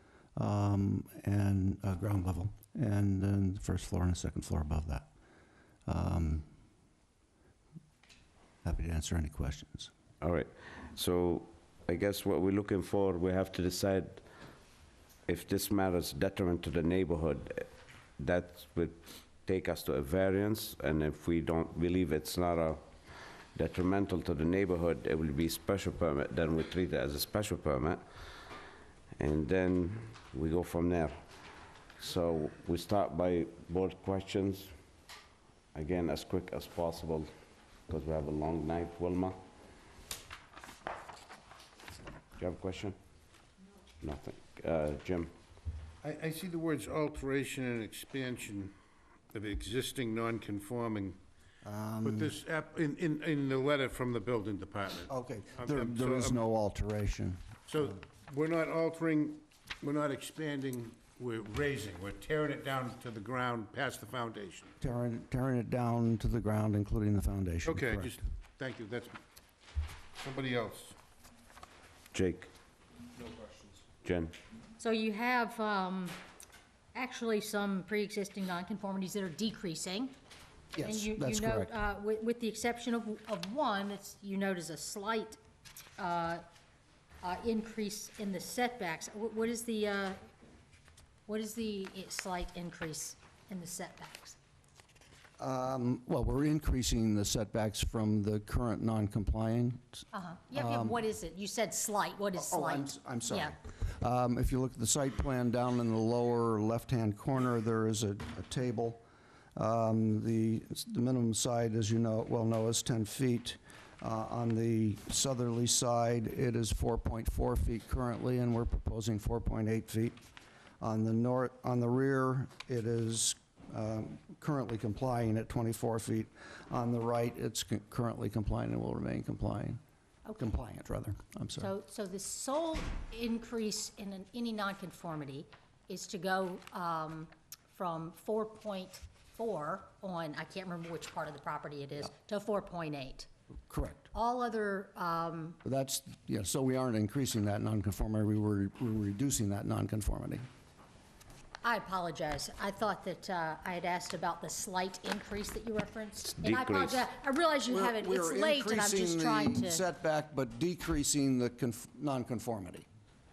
um, and, uh, ground level, and then the first floor and the second floor above that. Um, Happy to answer any questions. All right, so I guess what we're looking for, we have to decide if this matter is detriment to the neighborhood. That would take us to a variance, and if we don't believe it's not a detrimental to the neighborhood, it will be special permit, then we treat it as a special permit. And then we go from there. So we start by board questions, again, as quick as possible, because we have a long night, Wilma. Do you have a question? Nothing. Uh, Jim? I, I see the words alteration and expansion of existing non-conforming. But this, app- in, in, in the letter from the building department. Okay, I'm- there, I'm- there Um, so is I'm- no alteration. So we're not altering, we're not expanding, we're raising, we're tearing it down to the ground past the foundation. Tearing, tearing it down to the ground, including the foundation. Okay, correct. just, thank you, that's, somebody else. Jake? No questions. Jen? So you have um, actually some pre-existing nonconformities that are decreasing. And Yes, you- you that's note, correct. uh, With with the exception of of one, it's- you notice a slight uh, uh, increase in the setbacks. Wh- What is the, uh, what is the i- slight increase in the setbacks? Um, Well, we're increasing the setbacks from the current non-compliant. Uh-huh. Yeah, yeah, what is it? You said slight, what is Um, Oh, I'm slight? s- I'm sorry. Yeah. Um, If you look at the site plan down in the lower left-hand corner, there is a a table. Um, The the minimum side, as you know, well know, is 10 feet. Uh, On the southerly side, it is 4.4 feet currently, and we're proposing 4.8 feet. On the north, on the rear, it is um, currently complying at 24 feet. On the right, it's cu- currently complying and will remain complying, compliant, rather. I'm sorry. So, so the sole increase in an- any nonconformity is to go um, from 4.4 on, I can't remember which part of the property it is, to 4.8. Correct. All other, um, That's, yeah, so we aren't increasing that nonconformity, we were we were reducing that nonconformity. I apologize. I thought that uh, I had asked about the slight increase that you referenced. And I Decrease. apologize. I realize you haven't, it's late and I'm just trying We're increasing the to. setback, but decreasing the conf- nonconformity.